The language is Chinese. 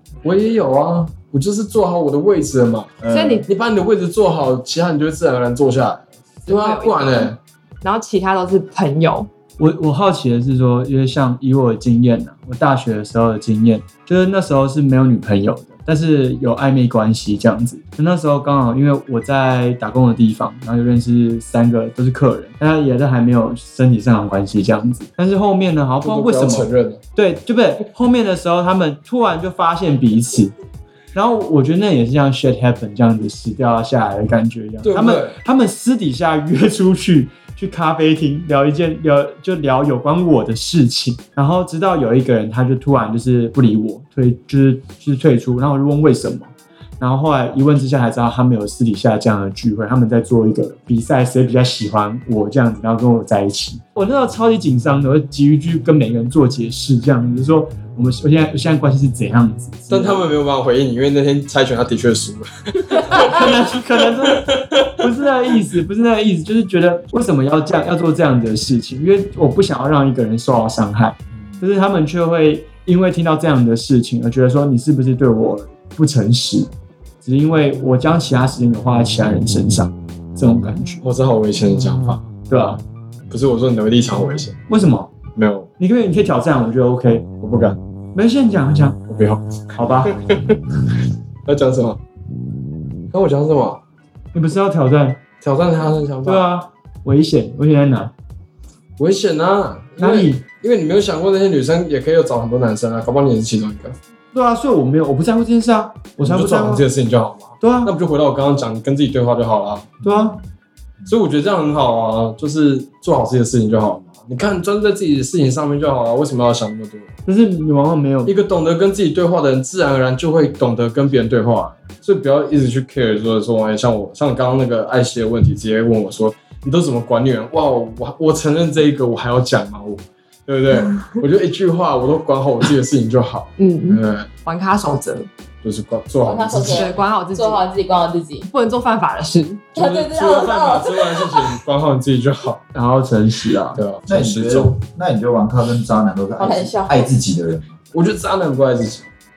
我也有啊，我就是做好我的位置了嘛。所以你你把你的位置做好，其他人就会自然而然坐下来。对啊，不然呢？然后其他都是朋友，我我好奇的是说，因为像以我的经验呢、我大学的时候的经验，就是那时候是没有女朋友的，但是有暧昧关系这样子。那时候刚好因为我在打工的地方，然后就认识三个都是客人，大家也都还没有身体上的关系这样子。但是后面呢，好像不知道我为就什不要么承，认了？对，就被后面的时候，他们突然就发现彼此，然后我觉得那也是像 shit happen 这样子死掉下来的感觉一样。对不他们对他们私底下约出去去咖啡厅聊一件聊就聊有关我的事情，然后直到有一个人他就突然就是不理我，退就是就是退出，然后我就问为什么。然后后来一问之下才知道，他们有私底下这样的聚会，他们在做一个比赛，谁比较喜欢我这样子，然后跟我在一起。我那时候超级紧张的，我急于去跟每个人做解释，这样子就说我们我现在我现在关系是怎样子。但他们没有办法回应你，因为那天猜拳他的确输了。 可能可能是不是那个意思，不是那个意思，就是觉得为什么要这样要做这样的事情？因为我不想要让一个人受到伤害，但是他们却会因为听到这样的事情而觉得说你是不是对我不诚实，只是因为我将其他时间都花在其他人身上，这种感觉，我这好危险的讲法，对吧、不是我说你的立场好危险，为什么？嗯没有，你可以你可以挑战，我觉得 OK，我不敢，没事，你讲你讲，我不要。好吧？要讲什么？那我讲什么？你不是要挑战？挑战他的想法。对，啊，危险，危险在哪？危险啊！因哪为里？因为你没有想过那些女生也可以有找很多男生啊，搞不好你也是其中一个。对啊，所以我没有，我不在乎这件事啊，我才你不就在做好乎这。件事情就好嘛。对啊那，不就回到我刚刚讲，跟自己对话就好了。对啊，所以我觉得这样很好啊，就是做好自己的事情就好了嘛。你看，专注在自己的事情上面就好了，啊为什么要想那么多？但是你往往没有一个懂得跟自己对话的人，自然而然就会懂得跟别人对话，所以不要一直去 care 说说，哎，像我像刚刚那个艾希的问题，直接问我说，你都怎么管女人？哇，我我承认这一个，我还要讲吗？我对不对？我觉得一句话，我都管好我自己的事情就好，嗯，对，玩咖守则，就是管做好自己，对对，管好自己做，好自己，管好自己。不能做犯法的事。就 对是 对哦除了对，犯法之外的事情，管好你自己就好，然后诚实啊，对吧？那你始觉终得，那你觉得王咖跟渣男都是好爱很自笑爱自己的人吗？我觉得渣男不爱自己，